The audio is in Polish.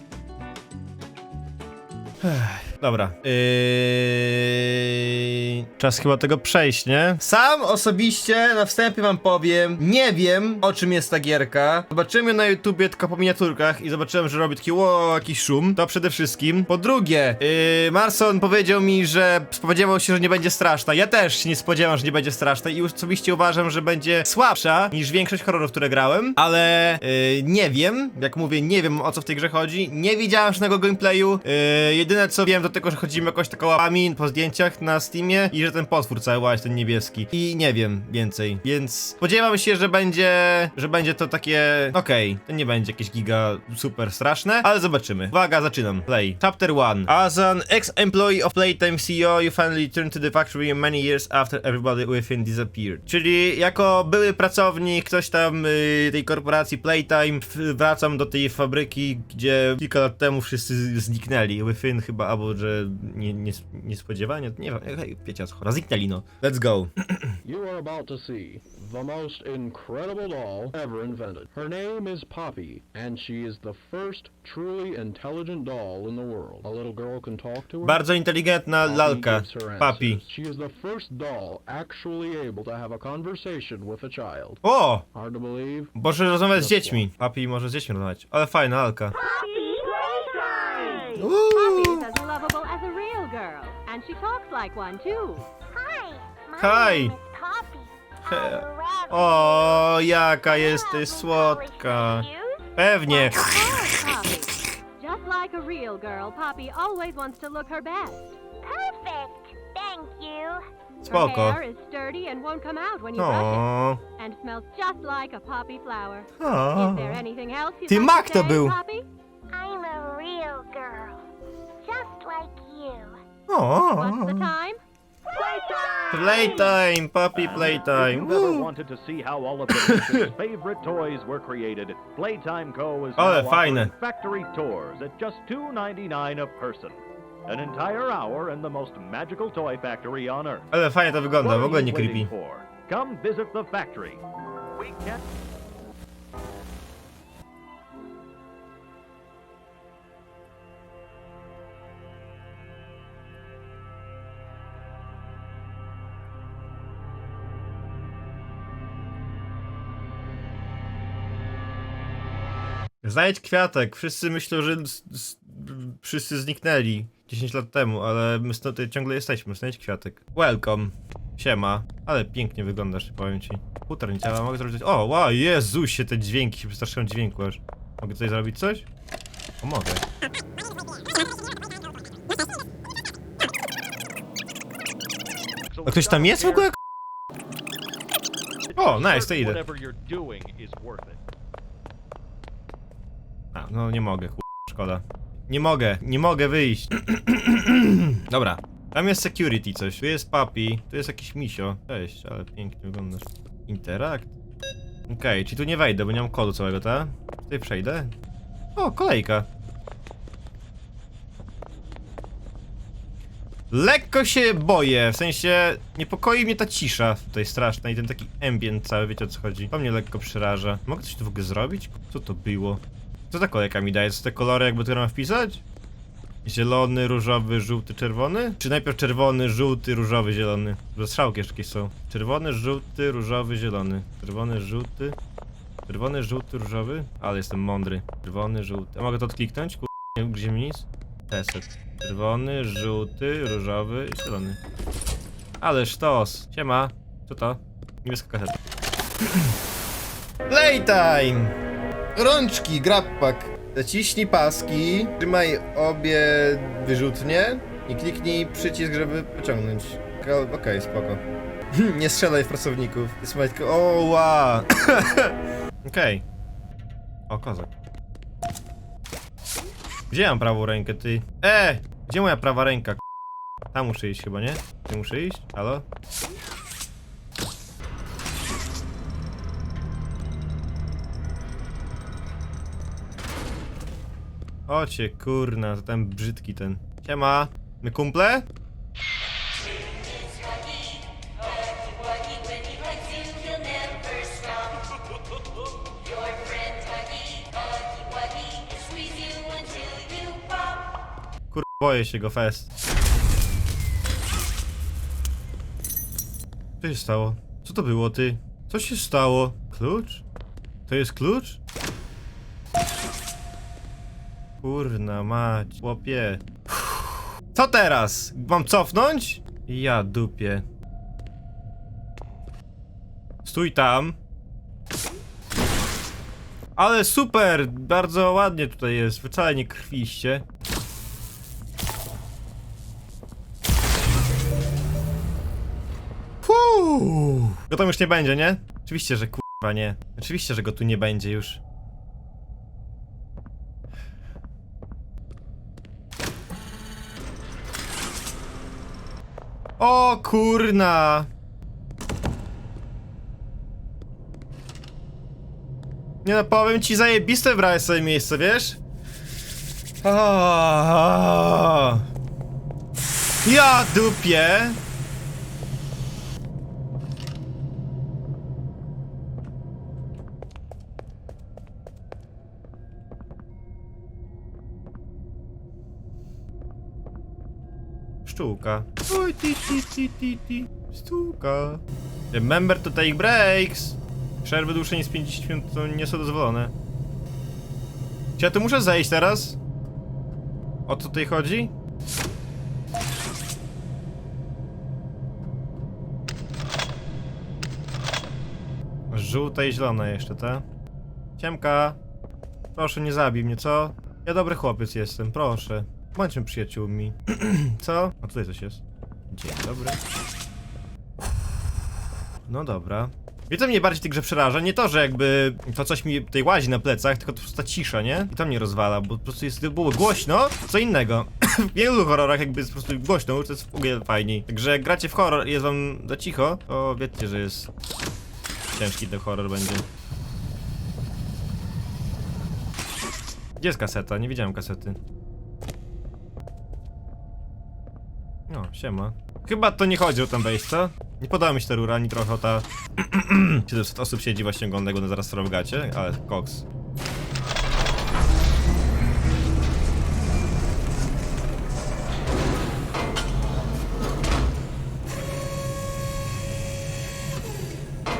Ech, Dobra. Yy... Czas chyba tego przejść, nie? Sam osobiście na wstępie wam powiem, nie wiem o czym jest ta gierka. Zobaczyłem ją na YouTubie tylko po miniaturkach i zobaczyłem, że robi taki ło, jakiś szum. To przede wszystkim. Po drugie, yy, Marson powiedział mi, że spodziewał się, że nie będzie straszna. Ja też się nie spodziewam, że nie będzie straszna i osobiście uważam, że będzie słabsza niż większość horrorów, które grałem, ale yy, nie wiem, jak mówię, nie wiem o co w tej grze chodzi. Nie widziałem żadnego gameplayu. Yy, jedyne co wiem to tylko, że chodzimy jakoś taką łapami po zdjęciach na Steamie i że ten potwór cały łaź, ten niebieski. I nie wiem więcej, więc spodziewam się, że będzie, że będzie to takie, okej, to nie będzie jakieś giga super straszne, ale zobaczymy. Uwaga, zaczynam. Play. Chapter 1. As an ex-employee of Playtime CEO, you finally returned to the factory many years after everybody within disappeared. Czyli jako były pracownik, ktoś tam y, tej korporacji Playtime, wracam do tej fabryki, gdzie kilka lat temu wszyscy zniknęli. Within chyba, albo że nie, nie, niespodziewanie, nie wiem, wiecie o chodzi. Zniknęli no. Let's go. You are about to see the most incredible doll ever invented. Her name is Poppy, and she is the first truly intelligent doll in the world. A little girl can talk to her. Bardzo inteligentna Poppy lalka. gives her Papi. answers. She is the first doll actually able to have a conversation with a child. O! Hard to believe? Może rozmawiać z dziećmi. Papi może z dziećmi rozmawiać. Ale fajna lalka. Poppy. Poppy is as lovable as a real girl, and she talks like one too. Hi, my Hi. name is Poppy. He- I love O, jaka you. jesteś słodka. Pewnie. Of Poppy. Just like a real girl, Poppy always wants to look her best. Perfect. Thank you. Her Spoko. hair is sturdy and won't come out when you brush it, and smells just like a poppy flower. Is there anything else you'd Ty like Mac to to say, był. Poppy? I'm a real girl. Just like you. What's the time? Playtime, If playtime. ever Woo. wanted to see how all of the nation's favorite toys were created, Playtime Co. is Ale now fajne. offering factory tours at just $2.99 a person. An entire hour in the most magical toy factory on Earth. Ale fajnie to wygląda, What w are ogóle you nie waiting creepy. for? Come visit the factory. We can't Znajdź kwiatek. Wszyscy myślą, że wszyscy zniknęli 10 lat temu, ale my stąd tutaj ciągle jesteśmy. Znajdź kwiatek. Welcome. Siema. Ale pięknie wyglądasz, powiem ci. Futer nie działa, mogę zrobić... O, wow, Jezusie, te dźwięki, przestraszyłem dźwięku aż. Mogę tutaj zrobić coś? O, mogę. A ktoś tam jest w ogóle? O, nice, to idę. Whatever you're doing is worth it. A, no nie mogę, kur... szkoda. Nie mogę, nie mogę wyjść. Dobra. Tam jest security coś, tu jest papi, tu jest jakiś misio. Cześć, ale pięknie wyglądasz. Interakt. Okej, czyli tu nie wejdę, bo nie mam kodu całego, tak? Tutaj przejdę. O, kolejka. Lekko się boję, w sensie niepokoi mnie ta cisza tutaj straszna i ten taki ambient cały, wiecie o co chodzi. To mnie lekko przeraża. Mogę coś tu w ogóle zrobić? Co to było? Co ta kolejka mi daje? Co te kolory jakby tu mam wpisać? Zielony, różowy, żółty, czerwony? Czy najpierw czerwony, żółty, różowy, zielony? Bo strzałki jeszcze są. Czerwony, żółty, różowy, zielony. Czerwony, żółty. Czerwony, żółty, różowy? Ale jestem mądry. Czerwony, żółty. A mogę to odkliknąć? Kur... Nie gdzie mi nic? Czerwony, żółty, różowy, zielony. Ale sztos. Siema. Co to? Niebieska kaseta. Playtime! Rączki, grappak. Zaciśnij paski, trzymaj obie wyrzutnie i kliknij przycisk, żeby pociągnąć. Okej, okay, spoko. Nie strzelaj w pracowników. Słuchaj tylko... O, ła! Okej. O, kozak. Gdzie mam prawą rękę, ty? E! Gdzie moja prawa ręka? Tam muszę iść chyba, nie? Nie muszę iść? Halo? Ocie, kurna, to ten brzydki ten. Siema. My kumple? Kur... boję się go fest. Co się stało? Co to było, ty? Co się stało? Klucz? To jest klucz? Kurna mać, chłopie. Co teraz? Mam cofnąć? Ja dupie. Stój tam. Ale super! Bardzo ładnie tutaj jest. Wcale nie krwiście. Go tam już nie będzie, nie? Oczywiście, że kurwa nie. Oczywiście, że go tu nie będzie już. O kurna! Nie no, powiem ci zajebiste brałeś sobie miejsce, wiesz? O, ja dupie! Pszczółka. Oj, ti, ti, ti, ti, ti. Pszczółka. Remember to take breaks. Przerwy dłuższe niż 50 minut to nie są dozwolone. Czy ja tu muszę zejść teraz? O co tutaj chodzi? Żółte i zielone jeszcze, te. Ciemka. Proszę, nie zabij mnie, co? Ja dobry chłopiec jestem, proszę. Bądźmy przyjaciółmi. Co? A tutaj coś jest. Dzień dobry. No dobra. Wie co mnie bardziej w tej grze przeraża? Nie to, że jakby to coś mi tutaj łazi na plecach, tylko to po prostu ta cisza, nie? I to mnie rozwala, bo po prostu jest, było głośno, co innego. w wielu horrorach jakby jest po prostu głośno, to jest w ogóle fajniej. Także jak gracie w horror i jest wam za cicho, to wiecie, że jest ciężki ten horror będzie. Gdzie jest kaseta? Nie widziałem kasety. No, siema. Chyba to nie chodzi o tam wejść, co? Nie podoba mi się ta rura, ani trochę o ta... 700 osób siedzi właśnie ogląda go na zaraz w gacie, ale koks.